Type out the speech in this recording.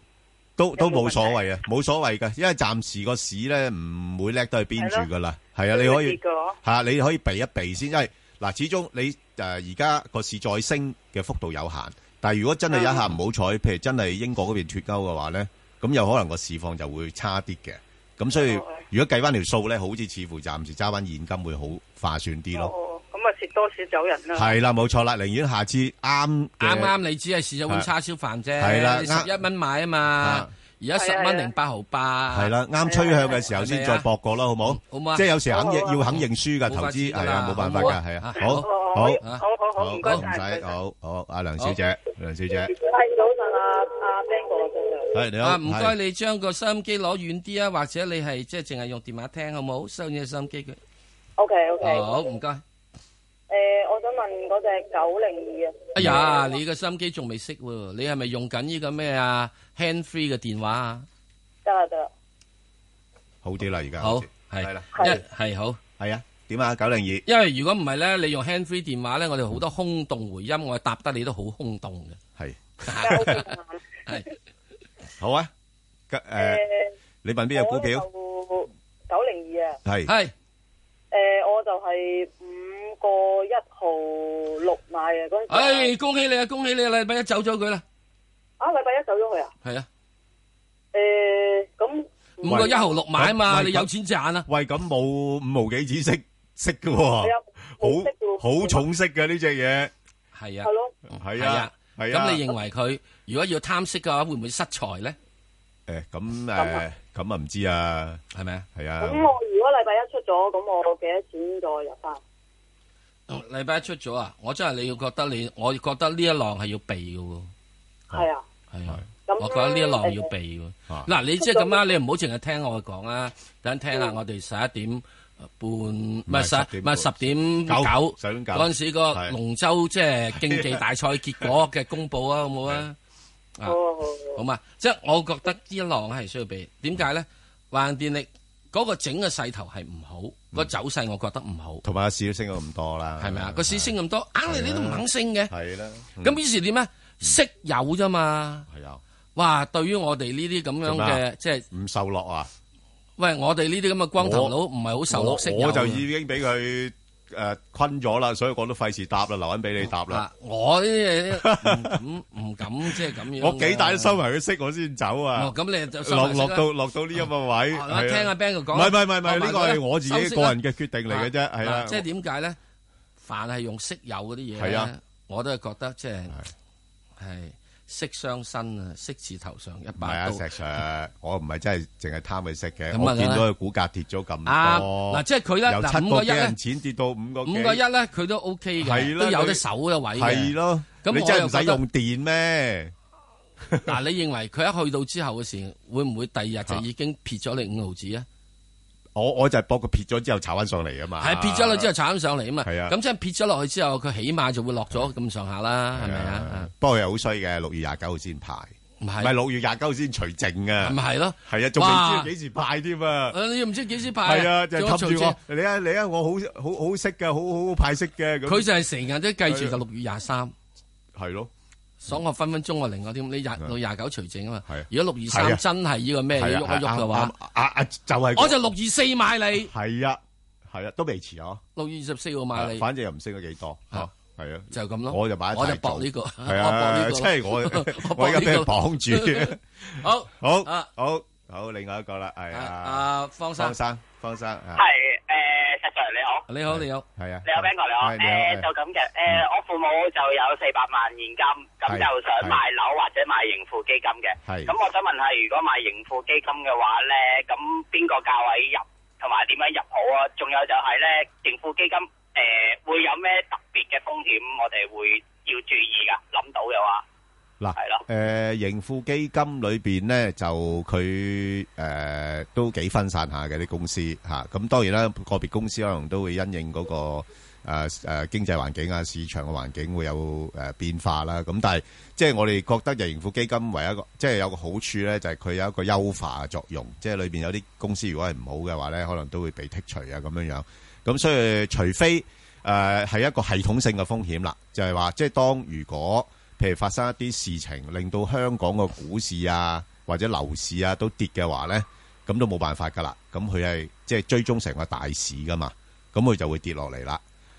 都有都冇冇問題所謂啊，冇所謂嘅，因為暫時個市咧唔會叻到去邊住噶啦，係啊，你可會以跌㗎嗬係啊，你可以避一避先，因為嗱，始終你誒而家個市再升嘅幅度有限，但係如果真係一下唔好彩，譬如真係英國嗰邊脱歐嘅話咧，咁有可能個市況就會差啲嘅，咁所以哦哦如果計翻條數咧，好似似乎暫時揸翻現金會好化算啲咯，哦，咁啊蝕多少走人啦。係啦，冇錯啦，寧願下次啱嘅啱啱你只係試咗碗係叉燒飯啫，係啦你啱十一蚊買啊嘛，而家十係啊蚊係啊零八毫八，係啦，啱趨向嘅時候先係咪啊再搏過啦，好冇？好唔好啊即係有時肯認好啊要肯認輸㗎，冇投法資子㗎係啦啊，冇辦法好唔好啊㗎，係啊，啊好哦，好好好 Ờ, 好，唔該唔晒，使，好好啊，梁小姐，梁小姐，係早晨啊，阿 Ben 哥真係。係你好，啊，唔該係你將個收音機攞遠啲啊，或者你係即係淨係用電話聽好冇？收咗收音機佢。 OK OK，好，唔該。诶，我想問嗰只九零二啊，哎呀，你個收音機仲未熄喎？你係咪用緊呢個咩啊？hand free 嘅電話啊？得啦得啦，好啲啦，而家好似，係係啦，一係好。係啊，點啊？九零因為如果唔係咧，你用 hand free 電話咧，我哋好多空洞回音，我答得你都好空洞嘅。二係誒，係好啊，吉誒，你問邊只股票？九零二啊，係係诶，呃我就係五個一號六買嘅嗰陣時唉，恭喜你啊！恭喜你啊！禮拜一走咗佢啦，啊，禮拜一走咗去啊，係啊，诶，咁五個一毫六買啊嘛，喂你有錢賺啊！喂，咁冇五毫幾子息息嘅喎係啊，冇息嘅喎好好重息嘅呢只係啊係，咯，嘢，係係啊啊，，係啊，咁你認為佢如果要貪息嘅話，會唔會失財咧？誒咁誒咁啊唔知啊，係咪啊？係啊咁，我如果禮拜一出咗，咁我幾多錢再入翻？禮拜一出咗啊！我真係你要覺得你，我覺得呢一浪係要避嘅喎，係啊，係啊，咁我覺得呢一浪要避嘅。啊嗱，你即係咁啦，你唔好淨係聽我講啦，等聽下我哋十一點半，唔係嗯係十10唔點係十點九九10點九嗰陣時個係龍舟即 係競技大賽結果嘅公佈啊，好冇啊？啊！好嘛，即係我覺得呢一浪係需要避。點解咧？橫掂力嗰個整嘅勢頭係唔好，個走勢我覺得唔好，同埋個市都升咗咁多啦，係咪啊？個市升咁多，硬你你都唔肯升嘅，係啦，咁於是點咧？息有啫嘛，係啊。哇！對於我哋呢啲咁樣做咩嘅啊即係，唔受落啊！喂，我哋呢啲咁嘅光頭佬我唔係好受落息我友我就嘅已經俾佢誒坤咗啦，所以我都費事答啦，留緊俾你答啦。啊！我呢啲嘢唔敢 唔敢即係咁樣嘅。我幾大都收埋佢息，我先走啊哦！！咁你就收落埋息啦落到落到呢一個位，哦嗱係啊聽阿 Ben 佢講唔啦係唔係唔係收埋唔係，呢個佢啦係我自己收息啦個人嘅決定嚟嘅啫，係嗱啦。啊即係點解咧？凡係用色友嗰啲嘢係咧啊，我都係覺得即係係係色傷身啊，色字頭上一唔係把啊，刀石 Sir，我唔係真係淨係貪佢息嘅，咁啊我見到佢股價跌咗咁啱多，啊嗱，即係佢咧由嗱七五個個一幾咧銀。錢跌到五個幾五個一咧，佢都 O K 係嘅，啦都有得手嘅位係嘅。咯。咁你我真係又唔覺使得用電咩？嗱，你認為佢一去到之後嘅時，會唔會第二日啊就已經撇咗你五毫子啊？我我就係搏佢撇咗之後炒翻上嚟啊嘛。係撇咗落之後炒上嚟啊嘛。係啊嗯咁即係撇咗落去之後，佢起碼就會落咗咁上下啦，係咪啊？不過又好衰嘅，六月廿九號先派，唔唔係係，六月廿九號先除淨啊唔，係咯？係啊，仲哇哎未知幾時派添啊，誒你又唔知幾時派係啊，就仲有氹住曹姐我，你啊你啊，我好好好識嘅，好好好派息嘅，佢咁嗯就係成日都計住就六月廿三，係咯，所以我分分鐘我零我添，你廿六廿九除正啊嘛嗯係啊。如果六二係三啊真係呢個咩係要啊，喐一喐嘅啱話，啱啊啊就係我就六二四買你，係啊係啊，都未遲啊，六月二十四號買你，反正又唔升咗幾多啊嚇，係啊，就咁咯。我就買一我就大搏組呢個，係我啊，搏即呢係我搏我而家呢俾個佢綁住，個。好， 好啊好好，另外一個啦，係啊啊，啊，方生方，生方生啊，係誒，石 Sir 你好，你好，你好，係啊，你好 Ben 哥你好，係誒你好係就咁嘅，誒我父母就有四百萬現金，咁係就想係買樓或者買盈富基金嘅，係咁我想問下，如果買盈富基金嘅話咧，咁邊個價位入，同埋點樣入好啊？仲有就係咧，盈富基金誒會有咩特別嘅風險，我哋會要注意噶，諗到嘅話嗱，係咯，啊啊誒，盈富基金裏邊呢，就佢，誒，都幾分散下嘅啲公司，嚇，咁當然啦，個別公司可能都會因應嗰個，誒，誒，經濟環境啊、市場嘅環境會有，誒，變化啦。咁但係即係我哋覺得嘅盈富基金為一個，即係有個好處呢，就係佢有一個優化嘅作用，即係裏邊有啲公司如果係唔好嘅話呢，可能都會被剔除啊，咁樣樣。咁所以除非，誒，係一個系統性嘅風險啦，就係話，即係當如果譬如發生一啲事情，令到香港個股市啊，或者樓市啊，都跌嘅話呢，啊咁都冇辦法噶啦。咁佢係即係追蹤成個大市噶嘛，咁佢就會跌落嚟啦。